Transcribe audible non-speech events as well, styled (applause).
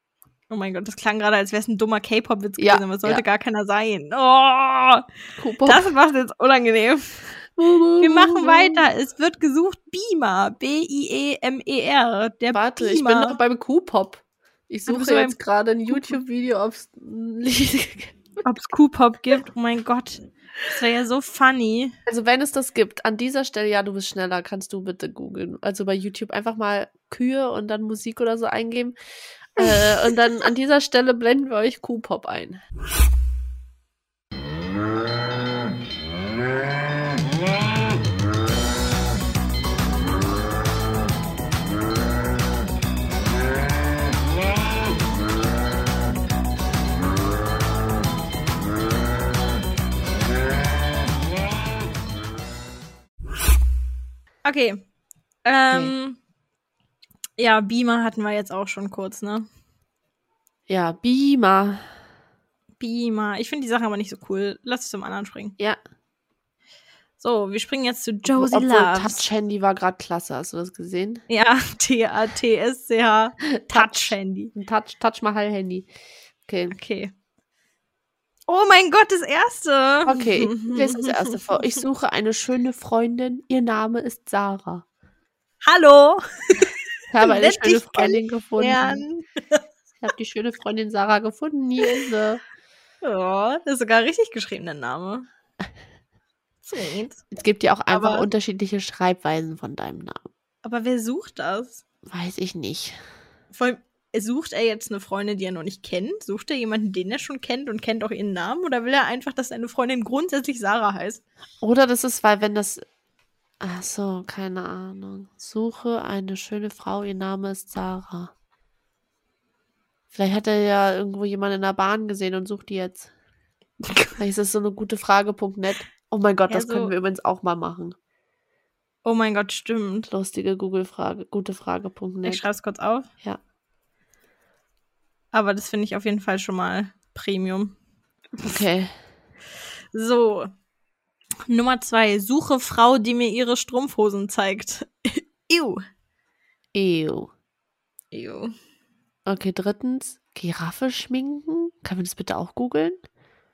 Oh mein Gott, das klang gerade, als wäre es ein dummer K-Pop-Witz Ja, gewesen, aber es sollte ja. gar keiner sein. Oh! Coupon. Das macht jetzt unangenehm. Uh. Wir machen weiter. Es wird gesucht Beamer. E B-I-E-M-E-R. Der Warte, Beamer. ich bin noch beim Q-Pop. Ich Ach, suche so, beim jetzt gerade ein YouTube-Video aufs (laughs) Ob es Q-Pop gibt. Oh mein Gott. Das wäre ja so funny. Also wenn es das gibt, an dieser Stelle, ja, du bist schneller, kannst du bitte googeln. Also bei YouTube einfach mal Kühe und dann Musik oder (laughs) so eingeben. äh, und dann an dieser Stelle blenden wir euch Q-Pop ein. Okay. Ähm, Ja, Beamer hatten wir jetzt auch schon kurz, ne? Ja, Beamer. Beamer. Ich finde die Sache aber nicht so cool. Lass es zum anderen springen. Ja, So, wir springen jetzt zu Josie obwohl Loves. Touch-Handy war gerade klasse. Hast du das gesehen? Ja, (laughs) T-A-T-S-C-H. Touch-Handy. Ein Touch, Touch Mahal-Handy. Okay. Okay. Oh mein Gott, das erste. Okay, (laughs) ich lese das erste vor. Ich suche eine schöne Freundin. Ihr Name ist Sarah. Hallo. Ich habe eine Nett, schöne dich Freundin gefunden. Jan. Ich habe die schöne Freundin Sarah gefunden. Hier ist sie. Ja, das ist sogar richtig geschrieben, der Name. Sweet. Es gibt ja auch einfach Aber- unterschiedliche Schreibweisen von deinem Namen. Aber wer sucht das? Weiß ich nicht. Vor allem, sucht er jetzt eine Freundin, die er noch nicht kennt? Sucht er jemanden, den er schon kennt und kennt auch ihren Namen? Oder will er einfach, dass seine Freundin grundsätzlich Sarah heißt? Oder das ist, weil wenn das. Ach so, keine Ahnung. Suche eine schöne Frau, ihr Name ist Sarah. Vielleicht hat er ja irgendwo jemanden in der Bahn gesehen und sucht die jetzt. Vielleicht ist das so eine gute Frage.net. Oh mein Gott, Ja, das können so- wir übrigens auch mal machen. Oh mein Gott, stimmt. Lustige Google-Frage, gute Ich Frage.net. schreibe es kurz auf. Ja. Aber das finde ich auf jeden Fall schon mal Premium. Okay. So. Nummer zwei. Suche Frau, die mir ihre Strumpfhosen zeigt. (laughs) Ew. Ew. Ew. Okay, drittens, Giraffe schminken. Können wir das bitte auch googeln?